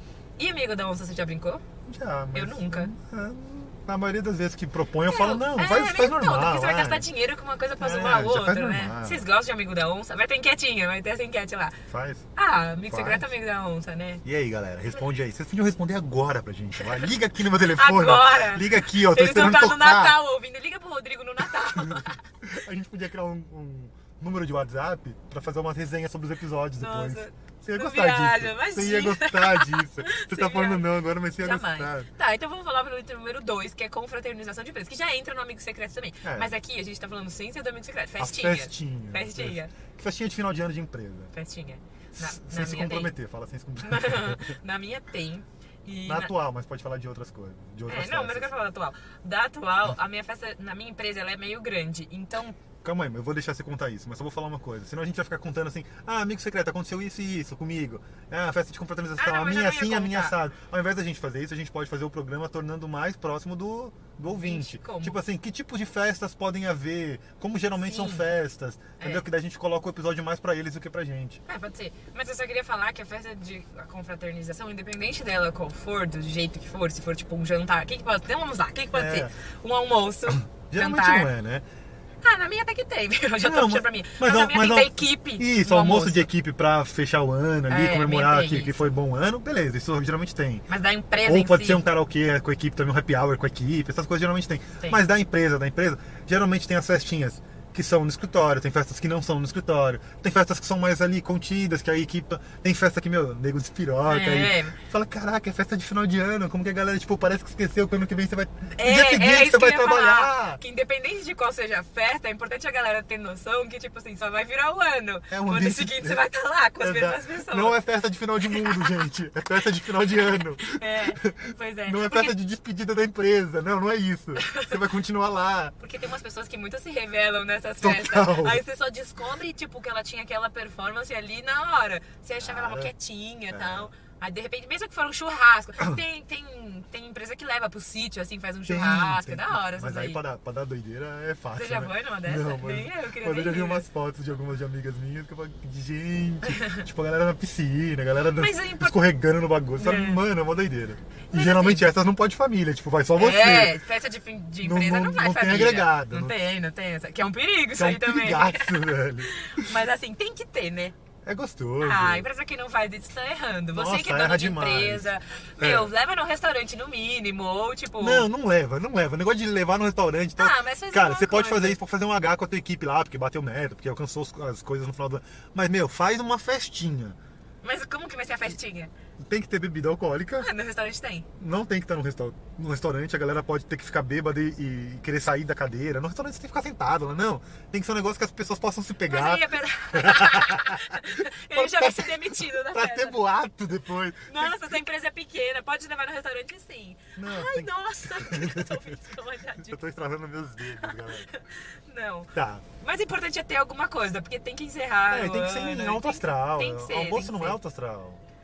E amigo da onça, você já brincou? Já, mas. Eu nunca. ah, Na maioria das vezes que propõe, eu falo, não, é, faz, nem faz todo, normal. Porque você vai ah, gastar dinheiro com uma coisa pra É, zoar a já faz outra, né? normal. Vocês gostam de amigo da onça? Vai ter enquetinha, vai ter essa enquete lá. Faz. Ah, amigo Faz. secreto é amigo da onça, né? E aí, galera, responde aí. Vocês podiam responder agora pra gente. Vai. Liga aqui no meu telefone. Agora. Liga aqui, ó. Tô Eles vão esperando estar tocar. no Natal ouvindo. Liga pro Rodrigo no Natal. A gente podia criar um, um número de WhatsApp pra fazer uma resenha sobre os episódios Nossa, depois. Você ia não gostar viaja, disso. imagina. Você ia gostar disso. Você Você tá falando viaja. não agora, mas você ia gostar. Jamais. Tá, então vamos falar pro item número 2, que é confraternização de empresas, que já entra no amigo secreto também. É. Mas aqui a gente tá falando sem ser do amigo secreto. A Festinha. festinha. Festinha. Festinha de final de ano de empresa. Festinha. Na, sem na se minha tem. comprometer, fala sem se comprometer. na minha tem. E Na na- atual, mas pode falar de outras coisas. De É, outras não, mas eu festas. quero falar da atual. Da atual, a minha festa na minha empresa ela é meio grande. Então, Calma aí, eu vou deixar você contar isso, mas só vou falar uma coisa. Senão a gente vai ficar contando assim, ah, amigo secreto, aconteceu isso e isso comigo. Ah, festa de confraternização, Ah, não, a mas eu minha não ia assim, a minha contar. assado. Ao invés da gente fazer isso, a gente pode fazer o programa tornando mais próximo do, do ouvinte. Gente, como? Tipo assim, que tipo de festas podem haver? Como geralmente são Sim. festas? Entendeu? É. Que daí a gente coloca o episódio mais pra eles do que pra gente. é, pode ser. Mas eu só queria falar que a festa de a confraternização, independente dela qual for, do jeito que for, se for tipo um jantar, o que, que pode Então vamos lá, o que, que pode É. ser? Um almoço. Geralmente jantar. não é, né? Ah, na minha até que tem. Eu já tô Não, puxando mas- pra mim. mas Mas, não, a minha mas não. tem da equipe. Isso, no almoço, de equipe pra fechar o ano ali, É, comemorar bem que, isso. que foi bom ano, beleza, isso geralmente tem. Mas da empresa Ou em pode si. ser um karaokê com a equipe também, um happy hour com a equipe, essas coisas geralmente tem. Tem. Mas da empresa, da empresa, geralmente tem as festinhas que são no escritório, tem festas que não são no escritório, tem festas que são mais ali contidas, que a equipe. Tem festa que, meu, nego despiroca. É. aí Fala, caraca, é festa de final de ano, como que a galera, tipo, parece que esqueceu que ano que vem você vai. É, no dia seguinte é você isso que eu vai ia trabalhar. falar. Que independente de qual seja a festa, é importante a galera ter noção que, tipo assim, só vai virar o ano. É, o no ano ambiente- seguinte você vai estar lá com as Exato. mesmas pessoas. Não é festa de final de mundo, gente. É festa de final de ano. É, pois é. Não é porque, festa de despedida da empresa. Não, não é isso. Você vai continuar lá. porque tem umas pessoas que muito se revelam nessas Total. festas. Aí você só descobre, tipo, que ela tinha aquela performance ali na hora. Você achava ela Cara, mó quietinha é. e tal. Aí de repente, mesmo que for um churrasco, tem, tem, tem empresa que leva pro sítio, assim, faz um Tem, churrasco, tem. é da hora. Mas essas aí pra dar, pra dar doideira é fácil. Você já né? foi numa dessa? Não, mas, Nem eu, eu queria mas eu já nem vi ir. umas fotos de algumas de amigas minhas que eu falo, gente, tipo a galera na piscina, a galera dan- Mas é impor- escorregando no bagulho. Sabe, É. mano, é uma doideira. E Mas assim geralmente essas não pode família, tipo, vai só você. É, festa de, fim- de Não- empresa não, não- vai não tem família. agregado, Não, não- tem, não tem. essa- Que é um perigo que isso é aí um também. perigaço, velho. Mas assim, tem que ter, né? É gostoso. Ah, a empresa que não faz isso tá errando. Você Nossa, que é dono erra de demais. empresa. É. Meu, leva no restaurante no mínimo. Ou tipo. Não, não leva, não leva. O negócio de levar no restaurante e tal. Ah, mas faz Cara, alguma você pode coisa. fazer isso, pode fazer um H com a tua equipe lá, porque bateu meta, porque alcançou as- as coisas no final do ano. Mas, meu, faz uma festinha. Mas como que vai ser a festinha? Tem que ter bebida alcoólica. Ah, no restaurante tem. não tem que estar no, resta- no restaurante, a galera pode ter que ficar bêbada e, e querer sair da cadeira. No restaurante você tem que ficar sentado lá, não. Tem que ser um negócio que as pessoas possam se Mas pegar aí é peda... Ele já vai ser demitido da pra ter festa. boato depois. Nossa, essa empresa é pequena, pode levar no restaurante sim. Não, Ai, tem- nossa, eu tô ficando Eu olhadinha. tô estralando meus dedos, galera. Não. Tá. Mas o importante é ter alguma coisa, porque tem que encerrar. É, o tem que ser ano, né? em tem alto que- astral. Tá Tem que ser. Almoço tem que não ser. é alto astral.